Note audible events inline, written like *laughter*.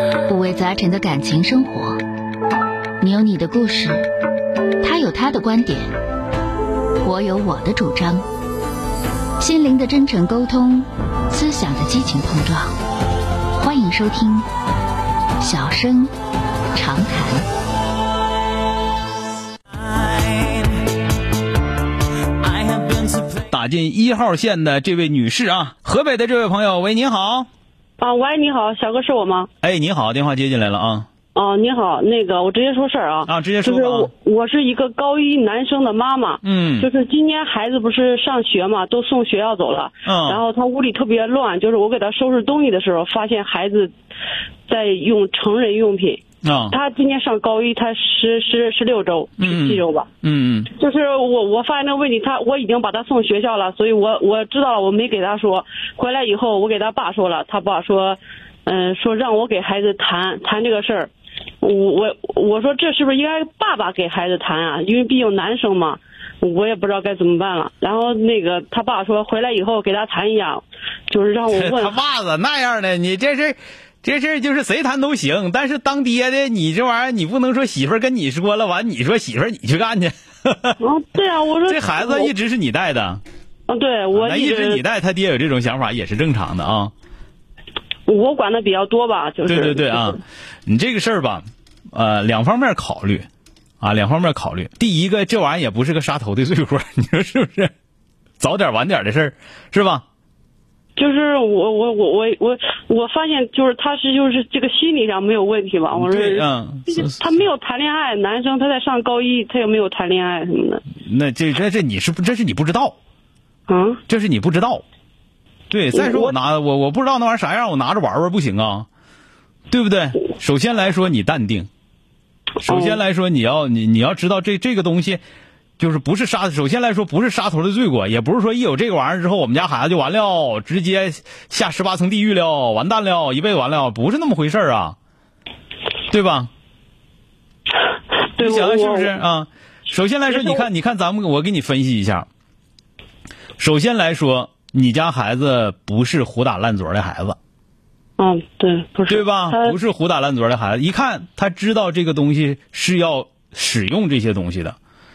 五味杂陈的感情生活。你有你的故事，他有他的观点，我有我的主张。心灵的真诚沟通，思想的激情碰撞。欢迎收听《小声长谈》。打进一号线的这位女士啊，河北的这位朋友，喂，您好，啊，喂，你好，小哥是我吗？哎，你好，电话接进来了啊啊，你好，那个我直接说事儿啊，啊，直接就说是吧我啊，我是一个高一男生的妈妈，嗯就是今年孩子不是上学嘛，都送学校走了，然嗯，后他屋里特别乱，就是我给他收拾东西的时候，发现孩子在用成人用品。啊，他今年上高一，他十十十六周，嗯嗯十七周吧。嗯就是我我发现那个问题，他我已经把他送学校了，所以我我知道了，我没给他说。回来以后，我给他爸说了，他爸说，嗯、说让我给孩子谈谈这个事儿。我我我说这是不是应该爸爸给孩子谈啊？因为毕竟男生嘛，我也不知道该怎么办了。然后那个他爸说回来以后给他谈一下，就是让我嗯， *laughs* 他问爸子那样的，你这事儿这事儿就是谁谈都行，但是当爹的你这玩意儿，你不能说媳妇儿跟你说了，完你说媳妇儿你去干去，啊，对啊，我说这孩子一直是你带的，我啊，对我那一直你带，他爹有这种想法也是正常的啊。我管的比较多吧， *laughs* 就是对对对啊就是，你这个事儿吧，呃，两方面考虑，啊，两方面考虑。第一个，这玩意儿也不是个杀头的罪过，你说是不是？早点晚点的事儿，是吧？就是我我我我我我发现就是他是就是这个心理上没有问题吧，我说对，嗯，就是他没有谈恋爱，男生他在上高一，他也没有谈恋爱什么的，那这这这你是不这是你不知道，嗯，这是你不知道。对，再说我拿我我不知道那玩意儿啥样，我拿着玩玩不行啊，对不对？首先来说，你淡定。首先来说，你要你你要知道这这个东西，就是不是杀。首先来说，不是杀头的罪过，也不是说一有这个玩意儿之后，我们家孩子就完了，直接下十八层地狱了，完蛋了，一辈子完了，不是那么回事儿啊，对吧？对，你想我想是不是？啊？首先来说，其实你我看，你看，咱们我给你分析一下。首先来说，你家孩子不是胡打烂嘴儿的孩子，我嗯，对， *laughs* 不是对吧？他不是胡打烂嘴儿的孩子，一看他知道这个东西是要使用这些东西的，